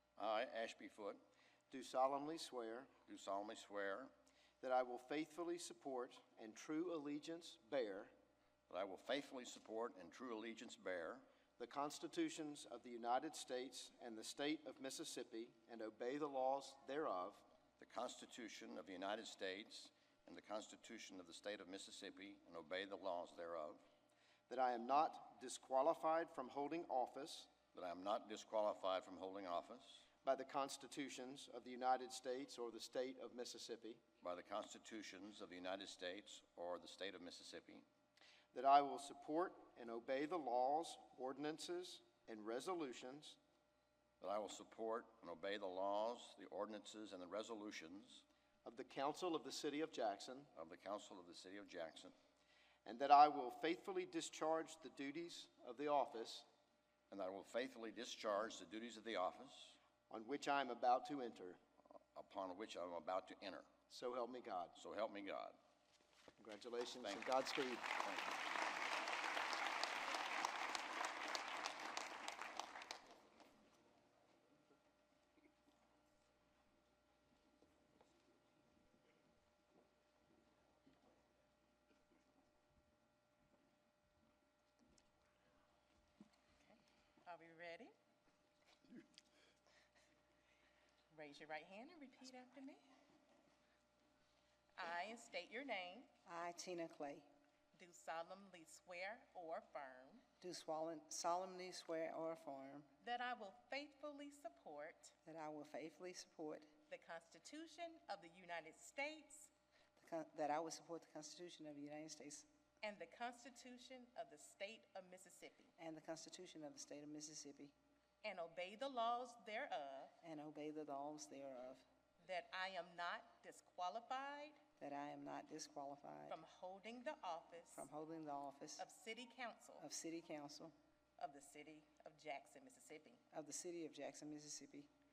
I, Ashby Foote, do solemnly swear do solemnly swear that I will faithfully support and true allegiance bear that I will faithfully support and true allegiance bear the constitutions of the United States and the state of Mississippi and obey the laws thereof, the Constitution of the United States and the Constitution of the State of Mississippi and obey the laws thereof, that I am not disqualified from holding office that I am not disqualified from holding office by the constitutions of the United States or the state of Mississippi, by the Constitutions of the United States or the State of Mississippi, that I will support and obey the laws, ordinances, and resolutions that I will support and obey the laws, the ordinances, and the resolutions of the Council of the City of Jackson, of the Council of the City of Jackson, and that I will faithfully discharge the duties of the office and that I will faithfully discharge the duties of the office on which I am about to enter. upon which I am about to enter. So help me God. So help me God. Congratulations Thank and you. Godspeed. Are we ready? Raise your right hand and repeat after me. I, and state your name, I, Tina Clay, do solemnly swear or affirm do swallen- solemnly swear or affirm that I will faithfully support that I will faithfully support, the Constitution of the United States the Con- that I will support the Constitution of the United States and the Constitution of the State of Mississippi, and the Constitution of the State of Mississippi, and obey the laws thereof, and obey the laws thereof, that I am not disqualified that I am not disqualified from holding the office from holding the office of City Council of City Council of the City of Jackson, Mississippi. of the City of Jackson, Mississippi,